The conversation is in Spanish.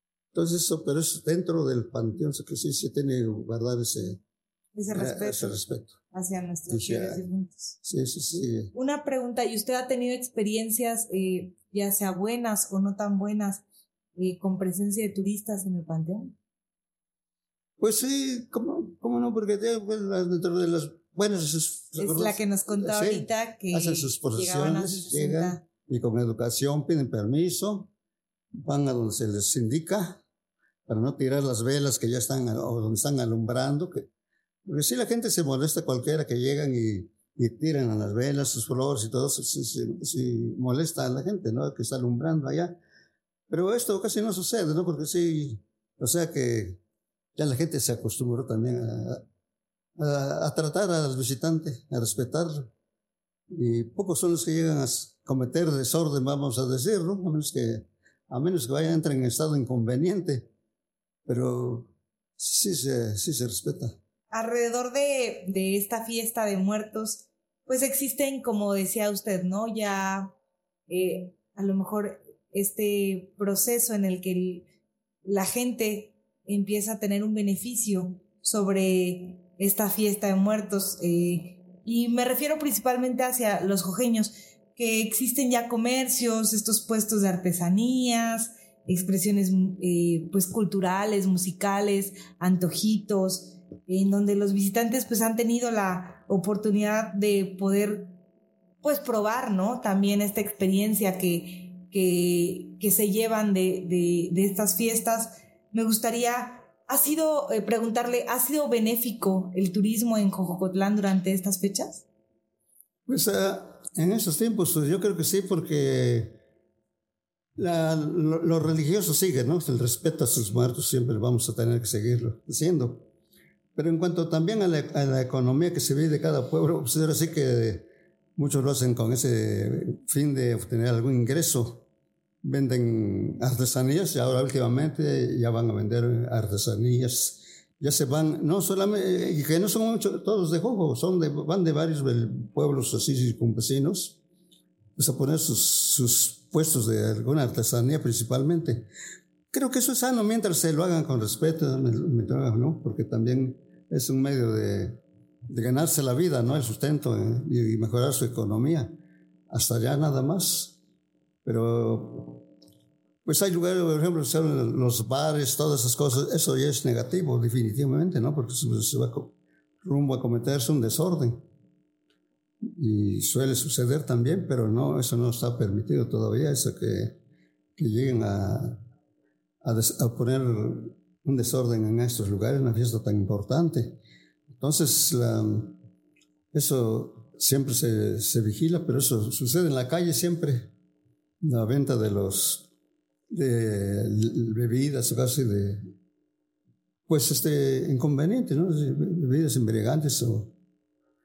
Entonces, eso, pero es dentro del panteón, que sí se tiene que guardar ese, ese respeto, ese respeto. hacia nuestros fieles difuntos. Sí, sí, sí. Una pregunta, ¿y usted ha tenido experiencias, eh, ya sea buenas o no tan buenas, eh, con presencia de turistas en el panteón? Pues sí, ¿cómo, cómo no? Porque pues, dentro de las buenas... Es, la que nos contó ahorita que hacen sus procesiones, llegan y con educación piden permiso, van a donde se les indica para no tirar las velas que ya están o donde están alumbrando. Que, porque si la gente se molesta cualquiera que llegan y, y tiran a las velas, sus flores y todo, eso, si, molesta a la gente, ¿no? Que está alumbrando allá. Pero esto casi no sucede, ¿no? Porque sí, o sea que ya la gente se acostumbró también a, a, a tratar al visitante, a respetarlo. Y pocos son los que llegan a cometer desorden, vamos a decirlo, a menos que, a menos que vayan a entrar en estado inconveniente. Pero sí se, sí se respeta. Alrededor de, de esta fiesta de muertos, pues existen, como decía usted, ¿no? Ya eh, a lo mejor este proceso en el que la gente empieza a tener un beneficio sobre esta fiesta de muertos. Eh, y me refiero principalmente hacia los jojeños, que existen ya comercios, estos puestos de artesanías, expresiones eh, pues culturales, musicales, antojitos, en donde los visitantes pues han tenido la oportunidad de poder pues probar, ¿no? También esta experiencia que, que, que se llevan de, de, de, estas fiestas. Me gustaría ¿Ha sido, eh, preguntarle, ¿ha sido benéfico el turismo en Jojocotlán durante estas fechas? Pues ah, en esos tiempos pues, yo creo que sí, porque la, lo, religioso sigue, ¿no? El respeto a sus muertos siempre vamos a tener que seguirlo haciendo. Pero en cuanto también a la, economía que se ve de cada pueblo, pues ahora sí que muchos lo hacen con ese fin de obtener algún ingreso venden artesanías y ahora últimamente ya van a vender artesanías. Ya se van, no solamente, que no son muchos, todos de juego, son de, van de varios pueblos así campesinos, pues a poner sus, sus puestos de alguna artesanía principalmente. Creo que eso es sano mientras se lo hagan con respeto, ¿no? Porque también es un medio de, de ganarse la vida, ¿no? El sustento eh, y mejorar su economía. Hasta allá nada más. Pero, pues hay lugares, por ejemplo, los bares, todas esas cosas, eso ya es negativo, definitivamente, ¿no? Porque se va rumbo a cometerse un desorden. Y suele suceder también, pero no, eso no está permitido todavía, eso que, que lleguen a, a, poner un desorden en estos lugares, una fiesta tan importante. Entonces, eso siempre se, se, vigila, pero eso sucede en la calle siempre la venta de los de bebidas o casi de pues este inconveniente, ¿no? Bebidas embriagantes o